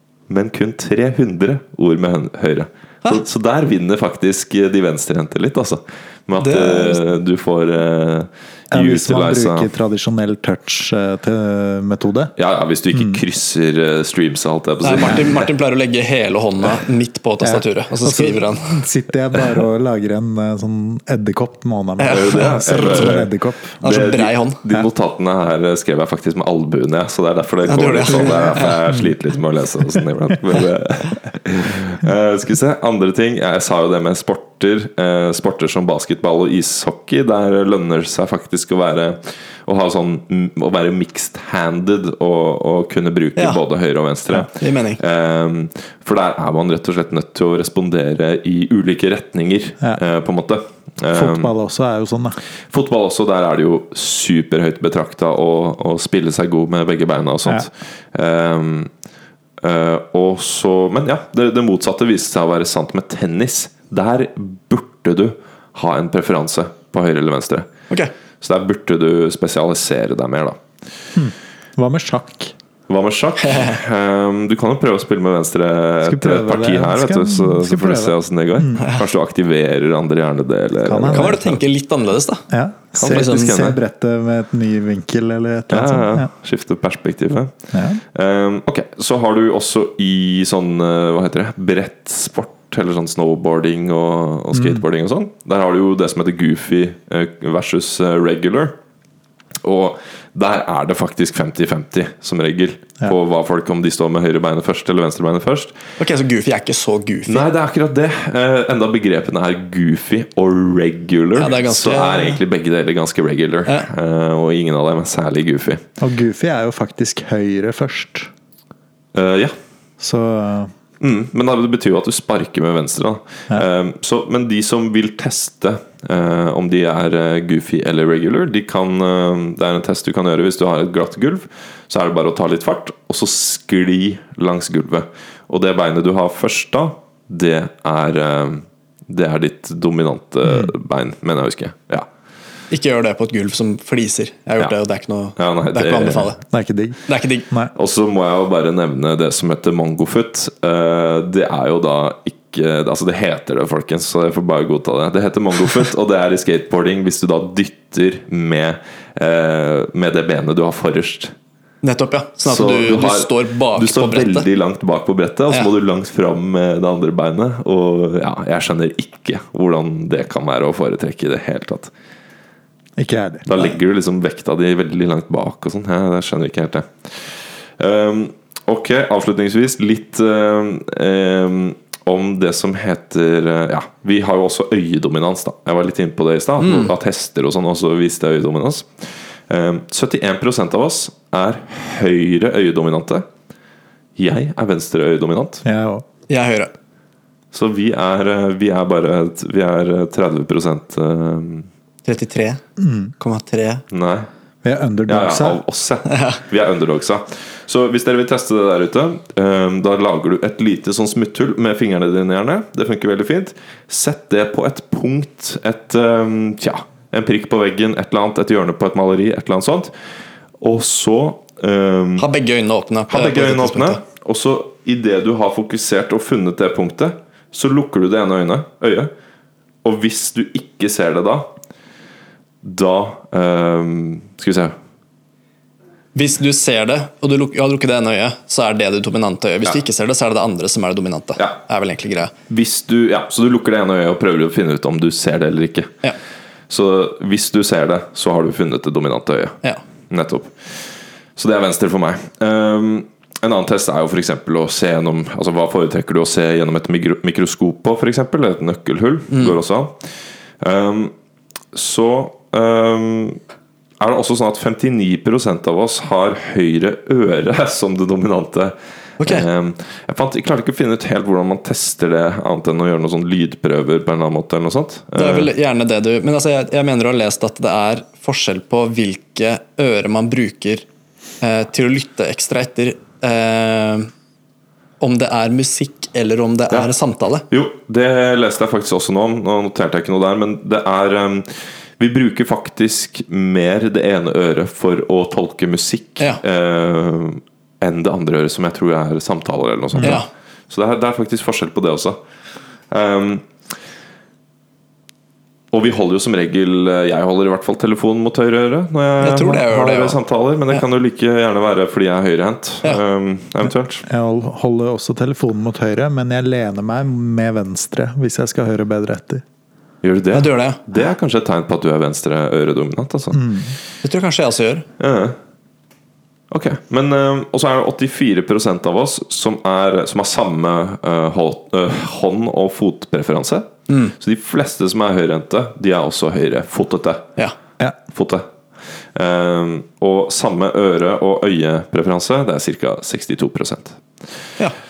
men kun 300 ord med høyre. Så, så der vinner faktisk de venstrehendte litt, altså. Med at er- eh, du får uh, Ja, hvis man bruker tradisjonell touch-metode. ja, ja, hvis du ikke krysser streams og alt det på Nei. Martin, Martin pleier å legge hele hånda midt på tastaturet, og så skriver han sitter jeg bare og lager en eh, sånn edderkopp med hånda mi. Ja, det er. Ser ut som en edderkopp. De- hånd. De notatene her eh, skrev jeg faktisk med albuene, så det er derfor det går ja, litt sånn. Det er derfor jeg sliter litt med å lese. Sånn, iblant. Men, eh, eh, skal vi se, andre ting. Jeg sa jo det med sporter. eh, sporter som basketball og ishockey. Der lønner det seg faktisk å være å ha sånn Å være mixed-handed og, og kunne bruke Ja. både høyre og venstre. Mening. Ehm, for der er man rett og slett nødt til å respondere i ulike retninger, Ja. eh, på en måte. Ehm, Fotball også er jo sånn, da. Fotball også, der er det jo superhøyt betrakta å, spille seg god med begge beina og sånt. Ehm, eh, og så, men ja, det, det motsatte viste seg å være sant med tennis. Der burde du ha en preferanse på høyre eller venstre. Okay. Så der burde du spesialisere deg mer, da. Hva med sjakk? Hva med sjakk? Um, du kan jo prøve å spille med venstre et parti det. her, vet du, så, så får du se åssen det går. Kanskje du aktiverer andre hjernedel. Kan være du tenker litt annerledes, da. Ja. Se, liksom se brettet med et ny vinkel eller et Ja, eller ja, annet ja. sånt. Skifte perspektiv. Ja. Um, ok, så har du også i sånn eh, Hva heter det? Brettsport, eller sånn snowboarding og, og skateboarding og sånn. Der har du jo det som heter goofy eh, versus eh, regular. Og der er det faktisk 50-50 som regel Ja. på hva folk om de står med høyre beinet først eller venstre beinet først. Ok, Så goofy er ikke så goofy. Nei, det er akkurat det. Eh, enda begrepene er goofy og regular, Ja, er ganske- så er egentlig begge deler ganske regular. Ja. Eh, og ingen av dem er særlig goofy. Og Goofy er jo faktisk høyre først. Eh, ja. Så Mm, men det betyr jo at du sparker med venstre. Ja. Um, så, men de som vil teste uh, om de er eh, goofy eller regular, de kan, uh, det er en test du kan gjøre hvis du har et glatt gulv. Så er det bare å ta litt fart, og så skli langs gulvet. Og det beinet du har først da, det er, uh, det er ditt dominante bein, mener jeg å huske. Ja. Ikke gjør det på et gulv som fliser. Jeg har gjort Ja. det, og det er ikke noe Ja, nei, Det er ikke å anbefale. det er ikke digg. Det er ikke digg. Nei. Og så må jeg jo bare nevne det som heter mangofoot. Eh, Det er jo da ikke Altså det heter det, folkens, så jeg får bare godta det. Det heter mangofoot, og det er i skateboarding hvis du da dytter med, eh, med det benet du har forrest. Nettopp, ja. Sånn at Så du, du, har- står bak Du står på brettet. veldig langt bak på brettet, og så Ja. må du langt fram med det andre beinet. Og ja, jeg skjønner ikke hvordan det kan være å foretrekke i det hele tatt. Ikke jeg heller. Da legger du liksom vekta di veldig langt bak og sånn. Ja, jeg skjønner ikke helt det. Um, ok, avslutningsvis litt um, um, om det som heter uh, Ja, vi har jo også øyedominans, da. Jeg var litt inne på det i stad. Mm. At hester og sånn også viste øyedominans. Um, 71% av oss er høyre øyedominante. Jeg er venstre øyedominant. Jeg òg. Jeg er høyre. Så vi er, uh, vi er bare Vi er uh, 30 um, 33,3 Nei. Vi er Ja, underdogs ja, her. av oss, ja. Vi er underdogsa. Så hvis dere vil teste det der ute, eh, da lager du et lite sånn smutthull med fingrene dine, gjerne. Det funker veldig fint. Sett det på et punkt, et eh, Tja, en prikk på veggen, et eller annet, et hjørne på et maleri, et eller annet sånt. Og så um, Ha begge øynene åpne. ha begge øynene åpne. Og så idet du har fokusert og funnet det punktet, så lukker du det ene øyet. Og hvis du ikke ser det da, da um, Skal vi se Hvis du ser det, og du luk, lukket det ene øyet, så er det det dominante øyet. Hvis Ja. du ikke ser det, så er det det andre som er det dominante. Ja. er vel egentlig greia. Hvis du, ja, så du lukker det ene øyet og prøver å finne ut om du ser det eller ikke. Ja. Så hvis du ser det, så har du funnet det dominante øyet. Ja. Nettopp. Så det er venstre for meg. Um, en annen test er jo f.eks. å se gjennom Altså Hva foretrekker du å se gjennom et mikro mikroskop på, f.eks.? Et nøkkelhull går også an. Um, så um, er det også sånn at 59% av oss har høyre øre som det dominante. Ok. Um, jeg, fant, jeg klarte ikke å finne ut helt hvordan man tester det, annet enn å gjøre noen sånn lydprøver på en eller annen måte. eller noe sånt Det er vel gjerne det du Men altså, jeg, jeg mener du har lest at det er forskjell på hvilke ører man bruker eh, til å lytte ekstra etter. Eh, om det er musikk eller om det Ja. er samtale. Jo, det leste jeg faktisk også nå om. Nå noterte jeg ikke noe der, men det er um, Vi bruker faktisk mer det ene øret for å tolke musikk Ja. eh, enn det andre øret, som jeg tror er samtaler eller noe sånt. Ja. Så det er, det er faktisk forskjell på det også. Um, og vi holder jo som regel Jeg holder i hvert fall telefonen mot høyre øre når jeg, Jeg tror det, har det, ja. samtaler, men det Ja. kan jo like gjerne være fordi jeg er høyrehendt. Ja. Um, eventuelt. Jeg holder også telefonen mot høyre, men jeg lener meg med venstre hvis jeg skal høre bedre etter. Gjør du det? Du gjør det. Det er kanskje et tegn på at du er venstre øredominant. Altså. Det tror jeg kanskje jeg også gjør. Ja. Ok, men uh, Og så er det 84% av oss som, er, som har samme eh, eh, hånd- og fotpreferanse. Så de fleste som er høyrehendte, de er også høyrefotete. Ja. Ja. Fote. Um, og samme øre- og øyepreferanse, det er ca. 62% ja.